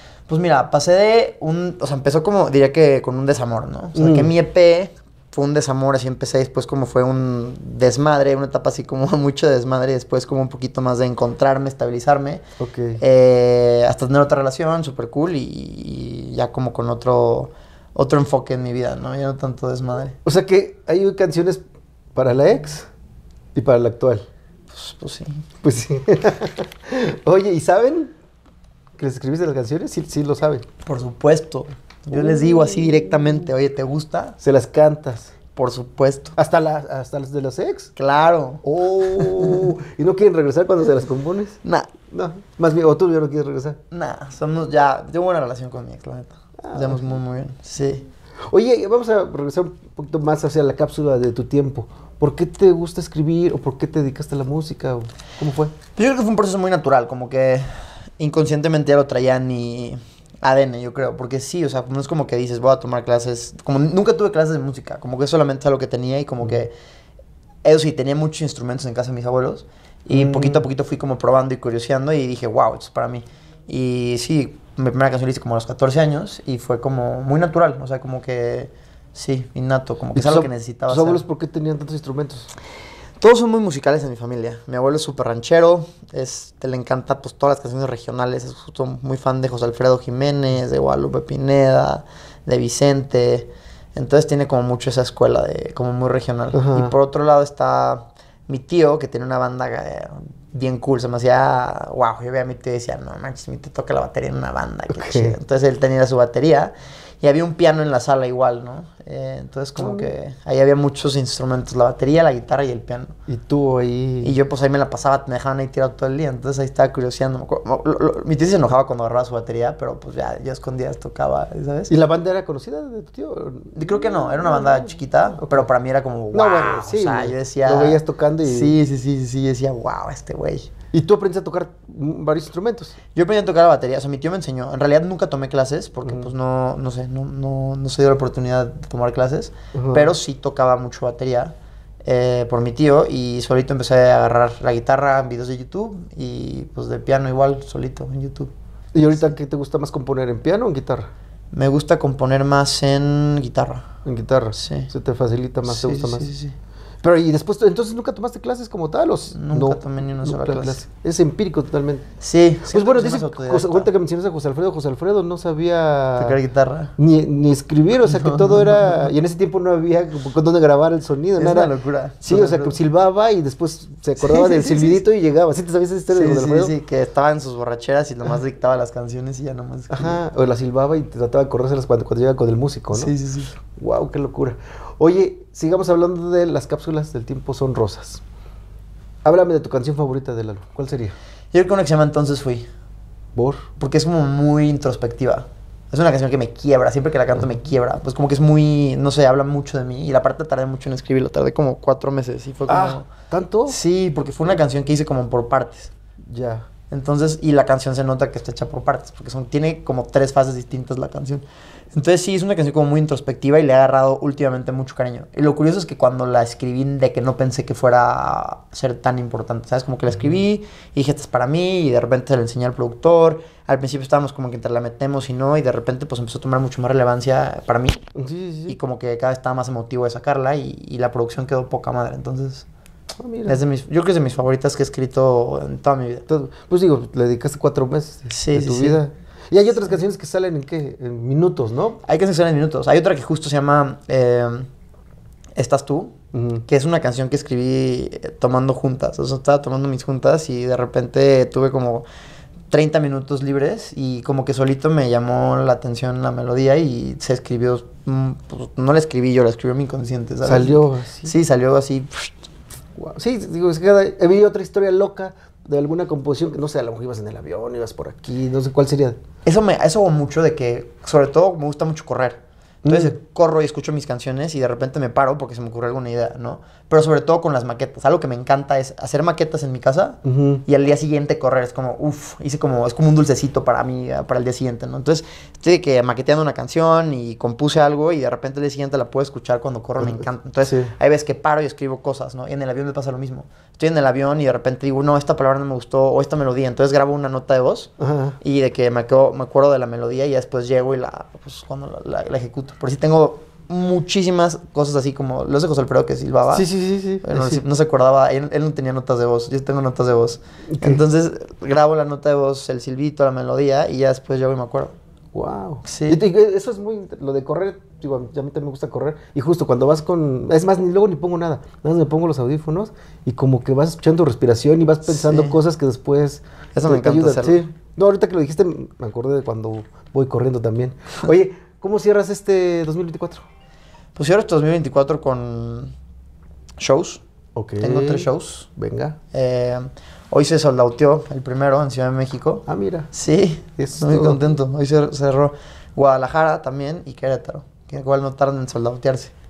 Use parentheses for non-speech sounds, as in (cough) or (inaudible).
Pues mira, pasé de un, o sea, empezó como, diría que con un desamor, ¿no? O sea, Mm. que mi EP fue un desamor, así empecé, después como fue un desmadre, una etapa así como (laughs) mucho desmadre, y después como un poquito más de encontrarme, estabilizarme, Ok. eh, hasta tener otra relación súper cool y, y ya como con otro, otro enfoque en mi vida, ¿no? Ya no tanto desmadre. O sea que hay canciones para la ex y para la actual. Pues, pues sí. Pues sí. (laughs) Oye, ¿y saben que les escribiste las canciones? Sí, sí lo saben. Por supuesto. Yo les digo así directamente, oye, ¿te gusta? Se las cantas. Por supuesto. Hasta, la, hasta las de las ex. Claro. Oh, ¿y no quieren regresar cuando se las compones? Nah, No, más bien, o tú ya no quieres regresar. nah, somos ya, tengo buena relación con mi ex, la neta. Ah, Nos llevamos muy, muy bien. Sí. Oye, vamos a regresar un poquito más hacia la cápsula de tu tiempo. ¿Por qué te gusta escribir o por qué te dedicaste a la música? o ¿Cómo fue? Yo creo que fue un proceso muy natural, como que inconscientemente ya lo traía en mi ADN, yo creo, porque sí, o sea, no es como que dices, voy a tomar clases, como nunca tuve clases de música, como que solamente algo que tenía y como que, eso sí, tenía muchos instrumentos en casa de mis abuelos y Mm. poquito a poquito fui como probando y curioseando y dije, wow, esto es para mí. Y sí, mi primera canción la hice como a los 14 años y fue como muy natural, o sea, como que, sí, innato, como que es algo que ab- necesitaba ¿Tus abuelos por qué tenían tantos instrumentos? Todos son muy musicales en mi familia. Mi abuelo es súper ranchero, es, te le encanta pues todas las canciones regionales, es justo muy fan de José Alfredo Jiménez, de Guadalupe Pineda, de Vicente. Entonces tiene como mucho esa escuela de como muy regional. Ajá. Y por otro lado está mi tío que tiene una banda eh, bien cool, se me hacía wow, yo veía a mi tío y decía, "No manches, mi tío toca la batería en una banda." qué Ok. chido". Entonces él tenía su batería y había un piano en la sala igual, ¿no? Eh, entonces como que ahí había muchos instrumentos, la batería, la guitarra y el piano. Y tú ahí... Y yo pues ahí me la pasaba, me dejaban ahí tirado todo el día, entonces ahí estaba curioseando. Mi tío se enojaba cuando agarraba su batería, pero pues ya, yo a escondidas tocaba, ¿sabes? ¿Y la banda era conocida de tu tío? Y creo que no, era una banda chiquita, pero para mí era como, wow, No, bueno, sí, o sea, yo decía... lo veías tocando y- Sí, sí, sí, sí, sí, decía, wow, este güey. ¿Y tú aprendiste a tocar varios instrumentos? Yo aprendí a tocar la batería, o sea, mi tío me enseñó. En realidad nunca tomé clases porque, pues, no, no sé, no, no, no se dio la oportunidad de tomar clases. Pero sí tocaba mucho batería eh, por mi tío y solito empecé a agarrar la guitarra en videos de YouTube y, pues, de piano igual, solito en YouTube. ¿Y ahorita qué te gusta más componer, en piano o en guitarra? Me gusta componer más en guitarra. En guitarra. Sí. Se te facilita más, Sí, te gusta sí, más. sí, sí. Pero y después, entonces nunca tomaste clases como tal, o Nunca no? tomé ni una sola clase. Es empírico totalmente. Sí, Pues bueno, dice, ahorita que mencionas a José Alfredo, José Alfredo no sabía Tocar guitarra. ni, ni escribir, o sea que todo no, era, y en ese tiempo no había con dónde grabar el sonido, Es no una locura. Sí, o sea que silbaba y después se acordaba Sí, del sí, sí, silbidito y llegaba. ¿Sí te sabías esa historia de Sí, José sí, Alfredo? sí, que estaba en sus borracheras y nomás dictaba las canciones y ya nomás. escribía. Ajá, o la silbaba y te trataba de corrérselas cuando, cuando llegaba con el músico, ¿no? Sí, sí, sí. Wow, qué locura. Oye, sigamos hablando de las cápsulas del tiempo son rosas. Háblame de tu canción favorita del álbum. ¿Cuál sería? Yo creo que una que se llama Entonces Fui. ¿Por? Porque es como muy introspectiva. Es una canción que me quiebra, siempre que la canto me quiebra. Pues como que es muy, no sé, habla mucho de mí. Y la parte tardé mucho en escribirlo, tardé como cuatro meses. Y fue como... Ah, ¿tanto? Sí, porque fue una canción que hice como por partes. Ya. Entonces, y la canción se nota que está hecha por partes, porque son, tiene como tres fases distintas la canción. Entonces sí, es una canción como muy introspectiva y le he agarrado últimamente mucho cariño. Y lo curioso es que cuando la escribí, de que no pensé que fuera a ser tan importante, ¿sabes? Como que la escribí y dije, esta es para mí, y de repente se la enseñé al productor. Al principio estábamos como que entre la metemos y no, y de repente pues empezó a tomar mucho más relevancia para mí. Sí, sí, sí. Y como que cada vez estaba más emotivo de sacarla y, y la producción quedó poca madre. Entonces, Ah, es de mis, yo creo que es de mis favoritas que he escrito en toda mi vida. Pues digo, le dedicaste cuatro meses de, Sí, de sí, tu vida. Y hay otras canciones que salen en qué? En minutos, ¿no? Hay que seccionar en minutos. Hay otra que justo se llama eh, Estás tú, que es una canción que escribí eh, tomando juntas. O sea, estaba tomando mis juntas y de repente tuve como 30 minutos libres y como que solito me llamó la atención la melodía y se escribió. mm, pues, no la escribí yo, la escribió mi inconsciente. ¿sabes? Salió así. Sí, salió así. Sí, digo, es que vivido otra historia loca de alguna composición que no sé, a lo mejor ibas en el avión, ibas por aquí, no sé cuál sería. Eso me eso mucho de que, sobre todo, me gusta mucho correr. Entonces Mm. corro y escucho mis canciones y de repente me paro porque se me ocurre alguna idea, ¿no? Pero sobre todo con las maquetas. Algo que me encanta es hacer maquetas en mi casa y al día siguiente correr. Es como, uff, hice como, es como un dulcecito para mí, eh, para el día siguiente, ¿no? Entonces, estoy que maqueteando una canción y compuse algo y de repente el día siguiente la puedo escuchar cuando corro, me encanta. Entonces, Sí. hay veces que paro y escribo cosas, ¿no? Y en el avión me pasa lo mismo. Estoy en el avión y de repente digo, no, esta palabra no me gustó o esta melodía. Entonces grabo una nota de voz y de que me, quedo- me acuerdo de la melodía y ya después llego y la, pues, cuando la, la- la ejecuto. Por si tengo muchísimas cosas así como los de José Alfredo que silbaba. Sí, sí, sí, sí. No, Sí. no se acordaba, él, él no tenía notas de voz, yo tengo notas de voz. Entonces grabo la nota de voz, el silbito, la melodía y ya después llego y me acuerdo. Wow. Sí. Y te digo, eso es muy. Lo de correr, digo, a mí también me gusta correr. Y justo cuando vas con. Es más, ni luego ni pongo nada. Nada más me pongo los audífonos y como que vas escuchando tu respiración y vas pensando Sí. cosas que después. Eso te- me te encanta ayudan. hacerlo. Sí. No, ahorita que lo dijiste, me acordé de cuando voy corriendo también. (laughs) Oye, ¿cómo cierras este 2024? Pues cierro este 2024 con shows. Ok. Tengo tres shows. Venga. Eh, hoy se soldauteó el primero en Ciudad de México. Ah, mira. Sí, Es estoy muy todo. contento. Hoy cer- cerró Guadalajara también y Querétaro, que igual no tardan en soldautearse.